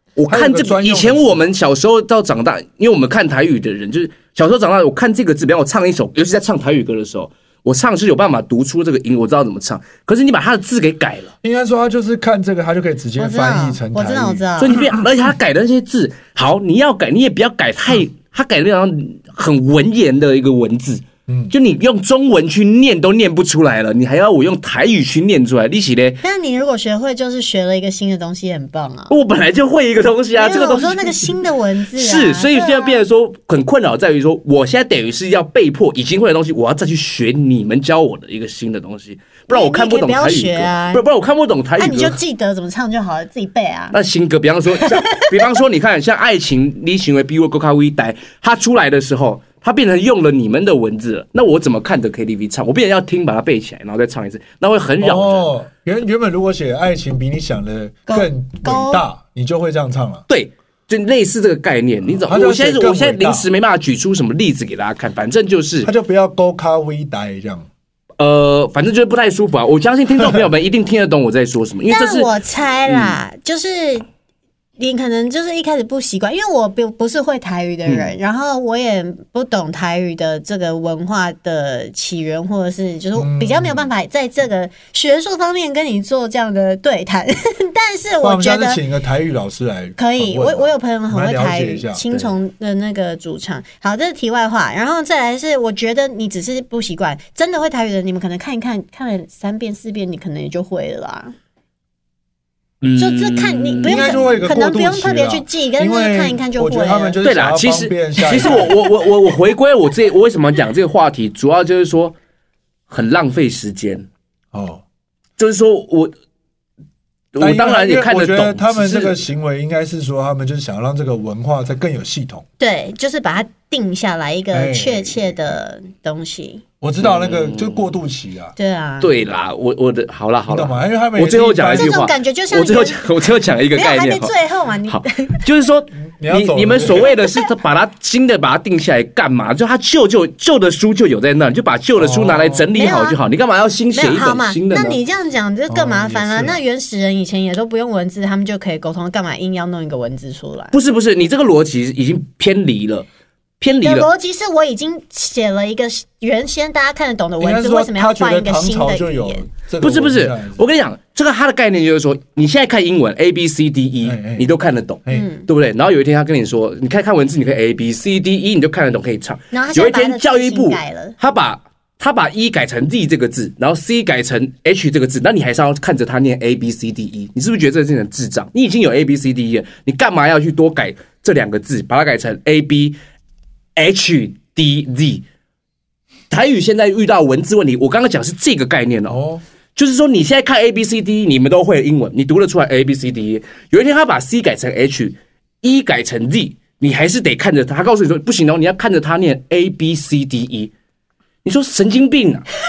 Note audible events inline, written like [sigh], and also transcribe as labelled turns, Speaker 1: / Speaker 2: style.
Speaker 1: 我看这
Speaker 2: 它有个专
Speaker 1: 以
Speaker 2: 用的字
Speaker 1: 前我们小时候到长大，因为我们看台语的人，就是小时候长大，我看这个字，比方我唱一首，尤其在唱台语歌的时候，我唱是有办法读出这个音，我知道怎么唱。可是你把它的字给改了，
Speaker 2: 应该说他就是看这个，他就可以直接
Speaker 3: 我知
Speaker 2: 翻
Speaker 3: 道
Speaker 2: 译成，
Speaker 3: 我知道，
Speaker 2: 台
Speaker 3: 我
Speaker 2: 语
Speaker 3: 知道
Speaker 1: 所以。你变，而且他改的那些
Speaker 3: 嗯
Speaker 1: 字，好，你要改，你也不要改太，他改的那种很文言的一个文字。嗯，就你用中文去念都念不出来了，你还要我用台语去念出来，你起嘞？
Speaker 3: 那你如果学会，就是学了一个新的东西，很棒啊！
Speaker 1: 我本来就会一个东西啊，
Speaker 3: 没
Speaker 1: 这个
Speaker 3: 有
Speaker 1: 东
Speaker 3: 我
Speaker 1: 西
Speaker 3: 说那个新的文字啊，
Speaker 1: 是，所以现在变得说很困扰，在于说我现在等于是要被迫已经会的东西，我要再去学你们教我的一个新的东西，不然我看不懂台
Speaker 3: 你也可以
Speaker 1: 语
Speaker 3: 不要学
Speaker 1: 歌，
Speaker 3: 啊
Speaker 1: 不不然我看不懂台
Speaker 3: 那、
Speaker 1: 语
Speaker 3: 你就
Speaker 1: 歌。
Speaker 3: 记得怎么唱就好了，自己背啊。
Speaker 1: 那新歌，比
Speaker 3: [laughs]
Speaker 1: 方说，像比方说，你看，像《爱情》，你行为比我更靠微呆，它出来的时候，它变成用了你们的文字了，那我怎么看着 KTV 唱？我变成要听，把它背起来，然后再唱一次，那会很扰人。
Speaker 2: 哦，原原本如果写爱情比你想的更
Speaker 3: 高
Speaker 2: 伟大，你就会这样唱了。
Speaker 1: 对，就类似这个概念。你怎
Speaker 2: 它
Speaker 1: 么？
Speaker 2: 就
Speaker 1: 我现在
Speaker 2: 是
Speaker 1: 是
Speaker 2: 更
Speaker 1: 我现在
Speaker 2: 伟大
Speaker 1: 临时没办法举出什么例子给大家看，反正就是
Speaker 2: 他就不要勾咖微呆这样。
Speaker 1: 呃，反正就是不太舒服啊。我相信听众朋友们一定听得懂我在说什么，因为这
Speaker 3: 但
Speaker 1: 是
Speaker 3: 我猜啦，
Speaker 2: 嗯
Speaker 3: 就是你可能就是一开始不习惯，因为我不不是会台语的
Speaker 2: 嗯
Speaker 3: 人，然后我也不懂台语的这个文化的起源，或者是就是比较没有
Speaker 2: 嗯
Speaker 3: 办法在这个学术方面跟你做这样的对谈。 [laughs] 但是
Speaker 2: 那我
Speaker 3: 我
Speaker 2: 们
Speaker 3: 觉
Speaker 2: 下
Speaker 3: 得
Speaker 2: 次请一个台语老师来
Speaker 3: 可以，
Speaker 2: 访
Speaker 3: 我
Speaker 2: 问啊
Speaker 3: 我有朋友很会
Speaker 2: 来了
Speaker 3: 台
Speaker 2: 解
Speaker 3: 语
Speaker 2: 一下，
Speaker 3: 青虫的那个主唱。好，这是题外话。然后再来是，我觉得你只是不习惯，真的会台语的，你们可能看一看，看了三遍四遍，你可能也就会了啊啦。
Speaker 1: 嗯
Speaker 3: 就这看你不用
Speaker 2: 应该就会有一个
Speaker 3: 可能不用
Speaker 2: 过渡期
Speaker 3: 特别
Speaker 2: 啦
Speaker 3: 去记，但是
Speaker 2: 因为
Speaker 3: 看一看就
Speaker 2: 我
Speaker 3: 会
Speaker 2: 觉得他
Speaker 3: 了
Speaker 2: 们。就是
Speaker 1: 对
Speaker 2: 想
Speaker 1: 啦，
Speaker 2: 要
Speaker 1: 其
Speaker 2: 方
Speaker 1: 实
Speaker 2: 便下一
Speaker 1: 其实
Speaker 2: 个
Speaker 1: [laughs] 我我我我我回归我这我为什么讲这个话题，主要就是说很浪费时间，
Speaker 2: 哦，
Speaker 1: 就是说我我当然也看
Speaker 2: 因为
Speaker 1: 得
Speaker 2: 我觉得
Speaker 1: 懂，
Speaker 2: 他们这个
Speaker 1: 只是
Speaker 2: 行为应该是说，他们就是想让这个文化再更有系统。
Speaker 3: 对，就是把它定下来一
Speaker 2: 哎
Speaker 3: 个确切的东西。
Speaker 2: 我知道那个就过渡期啊，
Speaker 3: 对啊，，
Speaker 1: 对啦，我我的好啦好
Speaker 2: 你懂
Speaker 1: 啦，
Speaker 2: 吗？因为他们
Speaker 1: 我最后讲一
Speaker 3: 这
Speaker 1: 句
Speaker 3: 种
Speaker 1: 话
Speaker 3: 感觉就像
Speaker 1: 我最后
Speaker 3: 你
Speaker 1: 讲我最后讲一个
Speaker 3: 没有
Speaker 1: 概
Speaker 3: 还没
Speaker 1: 念哈。
Speaker 3: 最后嘛，啊你
Speaker 1: 好，就是说，
Speaker 2: [laughs] 你要
Speaker 1: 你
Speaker 2: 走了
Speaker 1: 你们
Speaker 2: 对
Speaker 1: 所谓的是把它新的把它定下来干嘛？就它旧就旧的书就有在那，你就把旧的书拿
Speaker 2: 哦
Speaker 1: 来整理好就好。你干嘛要新写
Speaker 3: 啊没有
Speaker 1: 一
Speaker 3: 好
Speaker 1: 本
Speaker 3: 嘛
Speaker 1: 新？的
Speaker 3: 那
Speaker 1: 呢？
Speaker 3: 你这样讲就更麻烦了、
Speaker 2: 哦也是啊
Speaker 3: 那原始人以前也都不用文字，他们就可以沟通，干嘛硬要弄一个文字出
Speaker 2: [laughs]
Speaker 3: 来？
Speaker 1: 不是不是，你这个逻辑已经偏离了，偏离
Speaker 3: 的
Speaker 1: 了。
Speaker 3: 逻辑是我已经写了一个原先大家看得懂的
Speaker 2: 应该
Speaker 3: 文
Speaker 2: 是
Speaker 3: 字，
Speaker 2: 说
Speaker 3: 为什么要
Speaker 2: 他觉
Speaker 3: 换
Speaker 2: 得
Speaker 3: 一个
Speaker 2: 唐
Speaker 3: 新
Speaker 2: 朝
Speaker 3: 的
Speaker 2: 就
Speaker 3: 语
Speaker 2: 有
Speaker 3: 言？
Speaker 2: 这个
Speaker 1: [laughs] 不是不是
Speaker 2: 文化，
Speaker 1: 我跟你讲，这个它的概念就是说，你现在看英文 A B C D E，
Speaker 2: 哎哎
Speaker 1: 你都看得懂，
Speaker 2: 哎
Speaker 1: 对不对？然后有一天他跟你说，你看看文字，你可以 A B C D E，你就看得懂，可以唱。
Speaker 3: 然后他
Speaker 1: 有一
Speaker 3: 现在把他
Speaker 1: 天
Speaker 3: 的
Speaker 1: 教育
Speaker 3: 字形
Speaker 1: 部
Speaker 3: 改了
Speaker 1: 他把他把 E 改成 D 这个字，然后 C 改成 H 这个字，那你还是要看着他念 A B C D E，你是不是觉得这件事情很智障？你已经有 A B C D E 了，你干嘛要去多改这两个字，把它改成 A B H D Z？台语现在遇到文字问题，我刚刚讲是这个概念哦
Speaker 2: 哦，
Speaker 1: 就是说，你现在看 A B C D，E，你们都会英文，你读得出来 A B C D。E。有一天他把 C 改成 H，E 改成 Z，你还是得看着他。他告诉你说不行哦，你要看着他念 A B C D E。你说神经病
Speaker 2: [laughs]
Speaker 1: 啊！